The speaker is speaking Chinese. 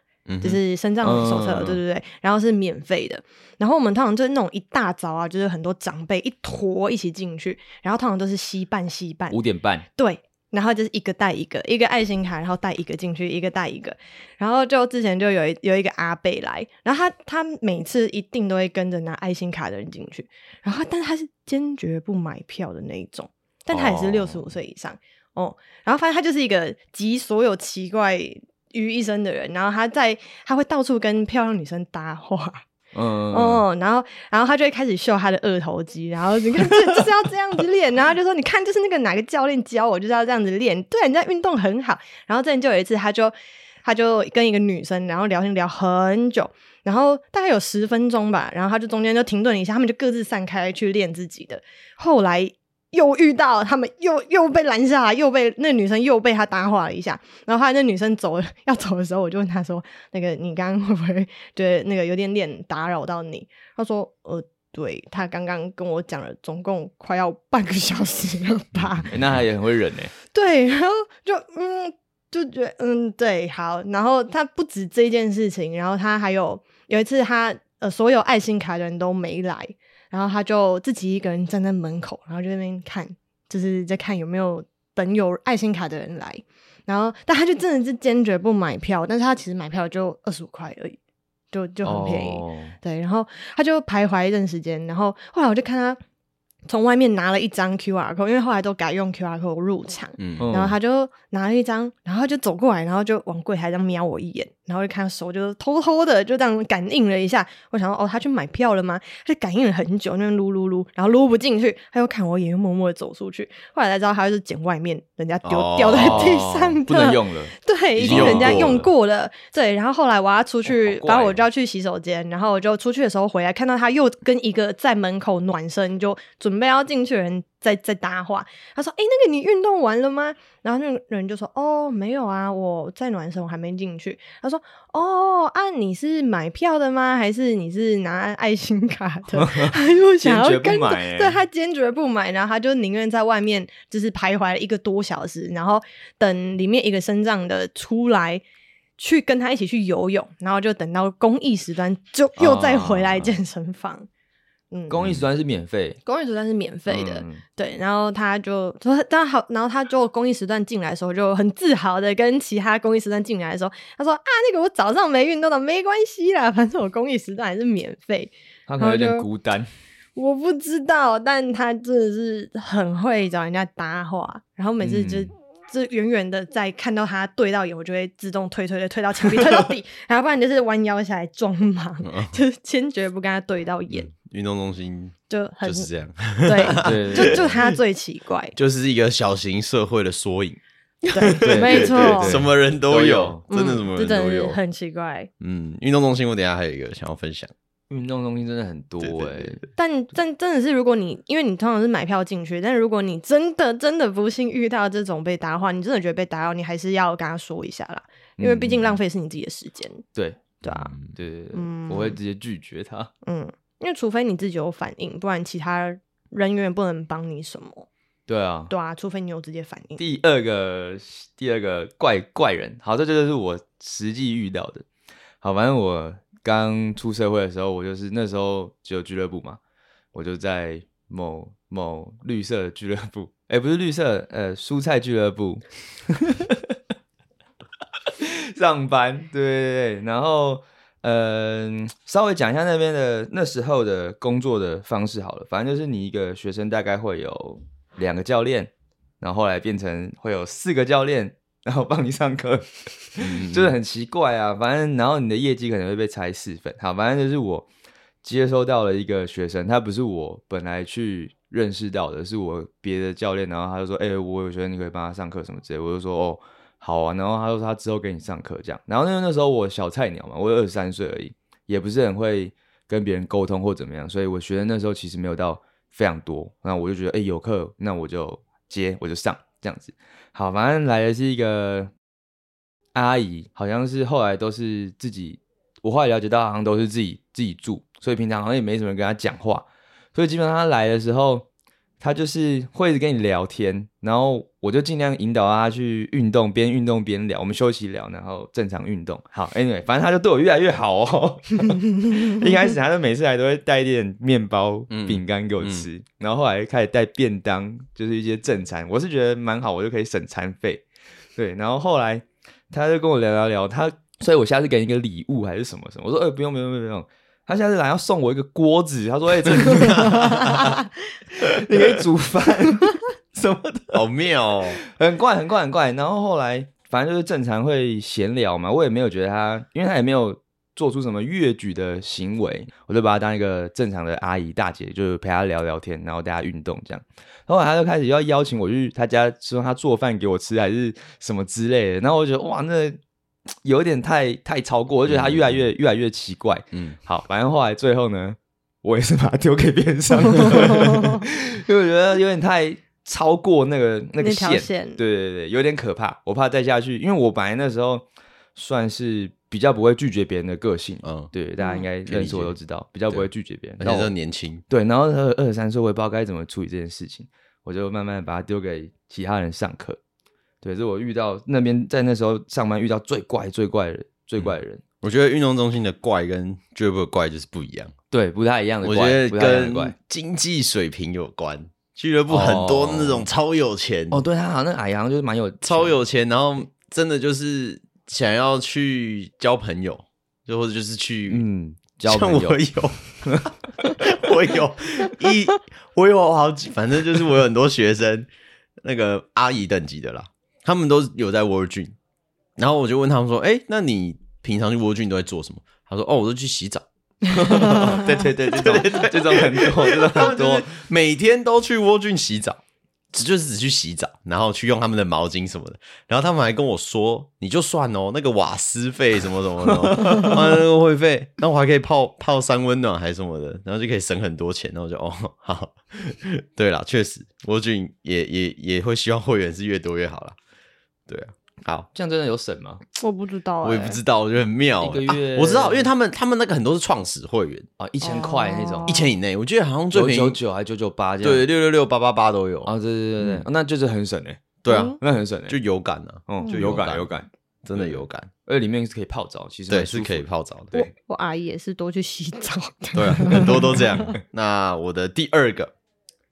嗯哼，就是身障手册，嗯对对对，然后是免费的。然后我们通常就是那种一大早啊，就是很多长辈一坨一起进去，然后通常都是稀半稀半，五点半，对，然后就是一个带一个，一个爱心卡，然后带一个进去，一个带一个。然后就之前就有一有一个阿贝来，然后他他每次一定都会跟着拿爱心卡的人进去，然后但是他是坚决不买票的那一种，但他也哦是六十五岁以上哦然后反正他就是一个集所有奇怪于一身的人，然后他在他会到处跟漂亮女生搭话。嗯，哦，然后然后他就会开始秀他的二头肌，然后你看这就是要这样子练，然后就说你看就是那个哪个教练教我就是要这样子练，对人家运动很好。然后之前就有一次，他就他就跟一个女生然后聊天聊很久，然后大概有十分钟吧，然后他就中间就停顿了一下，他们就各自散开去练自己的。后来又遇到他们又又被拦下来，又被那女生又被他搭话了一下。然后后来那女生走了 要走的时候，我就问她说：“那个你刚刚会不会觉得那个有点点打扰到你？”她说：“呃，对，她刚刚跟我讲了，总共快要半个小时了吧。”欸那他也很会 忍呢。对，然后就嗯，就觉得嗯，对，好。然后他不止这件事情，然后他还有有一次他呃，所有爱心卡的人都没来，然后他就自己一个人站在门口，然后就在那边看，就是在看有没有等有爱心卡的人来。然后，但他就真的是坚决不买票，但是他其实买票就二十五块而已，就就很便宜。哦对，然后他就徘徊一段时间，然后后来我就看他从外面拿了一张 QR code，因为后来都改用 QR code 入场，嗯嗯然后他就拿了一张，然后他就走过来，然后就往柜台这样瞄我一眼，然后就看他手就偷偷的就这样感应了一下，我想说哦，他去买票了吗？他就感应了很久，那边撸撸撸，然后撸不进去，他又看我一眼，又默默的走出去，后来才知道他就是捡外面人家丢、哦掉在地上的，哦不能用了。对，已已经经人家用过用了过了。对，然后后来我要出去哦好，怪反正哦我就要去洗手间，然后我就出去的时候回来，看到他又跟一个在门口暖身，就准备要进去的人在在搭话。他说：“哎、那个你运动完了吗？”然后那个人就说：“哦，没有啊，我在暖身，我还没进去。”他说：“哦，啊，你是买票的吗？还是你是拿爱心卡的？” 他就想要坚决不跟着，买欸对他坚决不买，然后他就宁愿在外面就是徘徊了一个多小时，然后等里面一个身障的出来。去跟他一起去游泳，然后就等到公益时段，就又再回来健身房。嗯，哦公益时段是免费，公益时段是免费的，嗯对，然后他就说，但好，然后他就公益时段进来的时候，就很自豪的跟其他公益时段进来的时候，他说啊，那个我早上没运动的，没关系啦，反正我公益时段还是免费。他可能有点然后就孤单。我不知道，但他真的是很会找人家搭话，然后每次就、嗯就远远的在看到他对到眼，我就会自动推推推推到墙壁，推到底，然后不然就是弯腰下来装忙，就是坚决不跟他对到眼，运动中心就啊很就是这样， 对， 对，就就他最奇怪。就是一个小型社会的缩影。对没错对对对什么人都都有有，真的嗯什么这人真都的是有。很奇怪。嗯，运动中心我等一下还有一个想要分享，运动中心真的很多对对哎、对对但但真的是，如果你因为你通常是买票进去，但如果你真的真的不幸遇到这种被打话，你真的觉得被打扰，你还是要跟他说一下啦，因为毕竟浪费是你自己的时间，对对啊，嗯对对对，嗯我会直接拒绝他。嗯，因为除非你自己有反应，不然其他人员不能帮你什么，对啊，对啊，除非你有直接反应，第二个第二个怪怪人，好，这就是我实际遇到的。好，反正我刚出社会的时候，我就是那时候只有俱乐部嘛，我就在某某绿色的俱乐部，哎、不是绿色，呃，蔬菜俱乐部上班。对对对，然后。嗯，稍微讲一下那边的那时候的工作的方式好了。反正就是你一个学生大概会有两个教练，然后后来变成会有四个教练，然后帮你上课，嗯就是很奇怪啊。反正然后你的业绩可能会被拆四份。好，反正就是我接收到了一个学生，他不是我本来去认识到的，是我别的教练，然后他就说：“哎、我有学生，你可以帮他上课什么之类。”我就说：“哦，好啊。”然后他就说他之后给你上课这样。然后那那时候我小菜鸟嘛，我二十三岁而已，也不是很会跟别人沟通或怎么样，所以我学生那时候其实没有到非常多。那我就觉得，哎、有课那我就接，我就上这样子。好，反正来的是一个阿姨，好像是后来都是自己，我后来了解到好像都是自己自己住，所以平常好像也没什么人跟她讲话，所以基本上她来的时候，她就是会一直跟你聊天，然后我就尽量引导她去运动，边运动边聊，我们休息聊，然后正常运动。好，anyway，反正她就对我越来越好哦。 一开始她就每次来都会带一点面包、嗯饼干给我吃，然后后来开始带便当，就是一些正餐，我是觉得蛮好，我就可以省餐费。对，然后后来他就跟我聊聊聊，他所以我下次给你一个礼物还是什么什么，我说呃、不用不用不用不用，他下次来要送我一个锅子，他说哎、这个 你可以煮饭 什么的，好妙哦。很怪很怪很怪。然后后来反正就是正常会闲聊嘛，我也没有觉得他，因为他也没有做出什么越矩的行为，我就把他当一个正常的阿姨大姐，就是陪他聊聊天，然后带他运动这样。后来他就开始要邀请我去他家，说他做饭给我吃还是什么之类的。然后我就觉得哇，那有点太太超过，我就觉得他越来越越来越奇怪。嗯，好，反正后来最后呢，我也是把它丢给别人上课， 因为我觉得有点太超过那个那个那条线，线对对对，有点可怕，我怕再下去，因为我本来那时候算是比较不会拒绝别人的个性，嗯对，大家应该可以认识我理解都知道，比较不会拒绝别人，而然且后这我年轻，对，然后二二十三岁，我也不知道该怎么处理这件事情，我就慢慢把它丢给其他人上课。对，这是我遇到那边在那时候上班遇到最怪、最怪的人、最怪的人。我觉得运动中心的怪跟俱乐部的怪就是不一样。对，不太一样的我怪，觉得不太一样的怪跟经济水平有关。俱乐部很多那种超有钱，哦，对他好像那个矮羊就是蛮有嗯超有钱，然后真的就是想要去交朋友，就或者就是去，嗯，交像朋友我有，我有一，我有好几，反正就是我有很多学生，那个阿姨等级的啦，他们都有在 Virgin，然后我就问他们说，哎、那你平常去 Virgin 都在做什么？他说，哦，我都去洗澡。对对 对，这种这种很多，这种 他们很就是多，每天都去窝菌洗澡，只就是只去洗澡，然后去用他们的毛巾什么的。然后他们还跟我说，你就算哦，那个瓦斯费什么什么的，啊，那个会费，那我还可以泡泡三温暖还是什么的，然后就可以省很多钱。然后我就哦，好，对啦，确实窝菌也也也会希望会员是越多越好啦。对啊，好。这样真的有省吗？我不知道、欸，我也不知道，我觉得很妙、欸。一个月啊我知道，因为他们他们那个很多是创始会员，啊，一千块那种哦一，千以内，我记得好像最九便宜九九还九九八这样，对，六六六八八八都有啊，对对对对，那就是很省诶，对啊，嗯那很省诶，就有感啊，嗯就有有感感有感，真的有感，而且里面是可以泡澡，其实对，蛮是舒服哦可以的，泡澡的，对我阿姨也是多去洗澡的，对啊，很多都这 样。那我的第二个